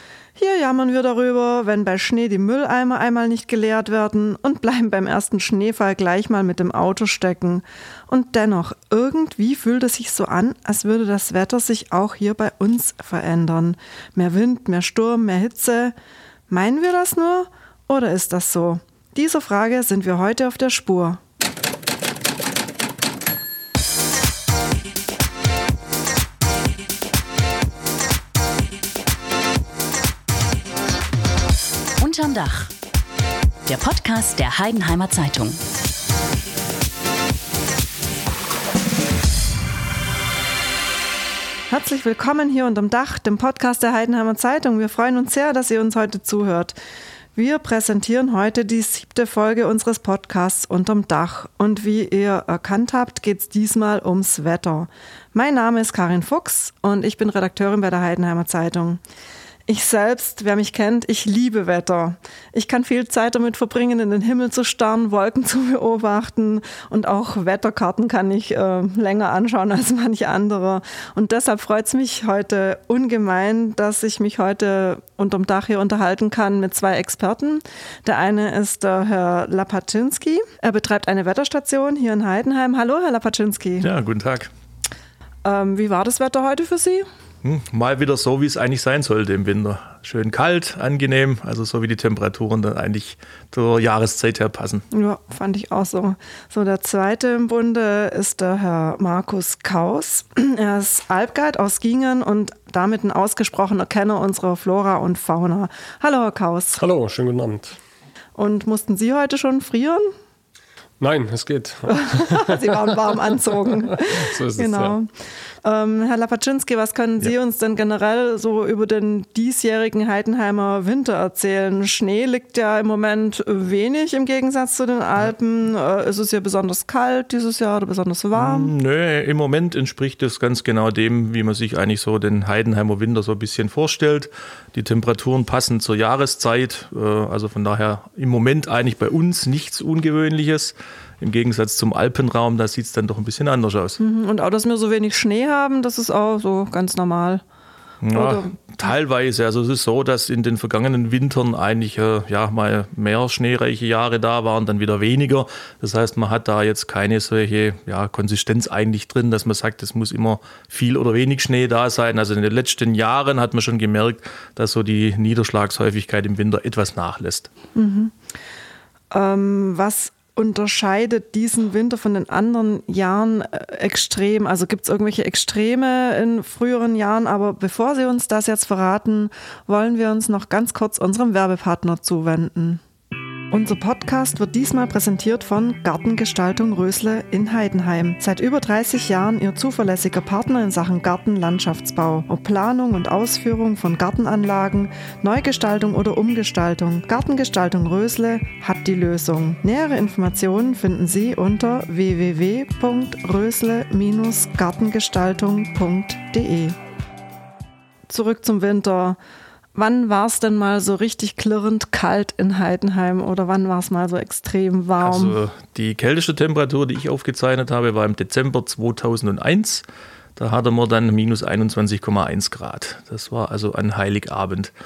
Hier jammern wir darüber, wenn bei Schnee die Mülleimer einmal nicht geleert werden und bleiben beim ersten Schneefall gleich mal mit dem Auto stecken. Und dennoch, irgendwie fühlt es sich so an, als würde das Wetter sich auch hier bei uns verändern. Mehr Wind, mehr Sturm, mehr Hitze. Meinen wir das nur oder ist das so? Dieser Frage sind wir heute auf der Spur. Unterm Dach. Der Podcast der Heidenheimer Zeitung. Herzlich willkommen hier unterm Dach, dem Podcast der Heidenheimer Zeitung. Wir freuen uns sehr, dass ihr uns heute zuhört. Wir präsentieren heute die siebte Folge unseres Podcasts Unterm Dach. Und wie ihr erkannt habt, geht es diesmal ums Wetter. Mein Name ist Karin Fuchs und ich bin Redakteurin bei der Heidenheimer Zeitung. Ich selbst, wer mich kennt, ich liebe Wetter. Ich kann viel Zeit damit verbringen, in den Himmel zu starren, Wolken zu beobachten und auch Wetterkarten kann ich äh, länger anschauen als manche andere. Und deshalb freut es mich heute ungemein, dass ich mich heute unterm Dach hier unterhalten kann mit zwei Experten. Der eine ist der Herr Lapaczynski. Er betreibt eine Wetterstation hier in Heidenheim. Hallo, Herr Lapaczynski. Ja, guten Tag. Ähm, wie war das Wetter heute für Sie? Hm, mal wieder so, wie es eigentlich sein sollte im Winter. Schön kalt, angenehm, also so wie die Temperaturen dann eigentlich zur Jahreszeit her passen. Ja, fand ich auch so. So, der zweite im Bunde ist der Herr Markus Kaus. Er ist Alpguide aus Gingen und damit ein ausgesprochener Kenner unserer Flora und Fauna. Hallo, Herr Kaus. Hallo, schönen guten Abend. Und mussten Sie heute schon frieren? Nein, es geht. Sie waren warm anzogen. so ist genau. es. Ja. Ähm, Herr Lapaczynski, was können Sie ja. uns denn generell so über den diesjährigen Heidenheimer Winter erzählen? Schnee liegt ja im Moment wenig im Gegensatz zu den Alpen. Ja. Äh, ist es ja besonders kalt dieses Jahr oder besonders warm? Nö, im Moment entspricht es ganz genau dem, wie man sich eigentlich so den Heidenheimer Winter so ein bisschen vorstellt. Die Temperaturen passen zur Jahreszeit. Äh, also von daher im Moment eigentlich bei uns nichts Ungewöhnliches. Im Gegensatz zum Alpenraum, da sieht es dann doch ein bisschen anders aus. Mhm. Und auch, dass wir so wenig Schnee haben, das ist auch so ganz normal. Ja, teilweise. Also es ist so, dass in den vergangenen Wintern eigentlich äh, ja mal mehr schneereiche Jahre da waren, dann wieder weniger. Das heißt, man hat da jetzt keine solche ja, Konsistenz eigentlich drin, dass man sagt, es muss immer viel oder wenig Schnee da sein. Also in den letzten Jahren hat man schon gemerkt, dass so die Niederschlagshäufigkeit im Winter etwas nachlässt. Mhm. Ähm, was unterscheidet diesen Winter von den anderen Jahren äh, extrem? Also gibt es irgendwelche Extreme in früheren Jahren? Aber bevor Sie uns das jetzt verraten, wollen wir uns noch ganz kurz unserem Werbepartner zuwenden. Unser Podcast wird diesmal präsentiert von Gartengestaltung Rösle in Heidenheim. Seit über 30 Jahren Ihr zuverlässiger Partner in Sachen Gartenlandschaftsbau. Ob Planung und Ausführung von Gartenanlagen, Neugestaltung oder Umgestaltung. Gartengestaltung Rösle hat die Lösung. Nähere Informationen finden Sie unter www.rösle-gartengestaltung.de. Zurück zum Winter. Wann war es denn mal so richtig klirrend kalt in Heidenheim oder wann war es mal so extrem warm? Also die kälteste Temperatur, die ich aufgezeichnet habe, war im Dezember 2001. Da hatte man dann minus 21,1 Grad. Das war also ein Heiligabend.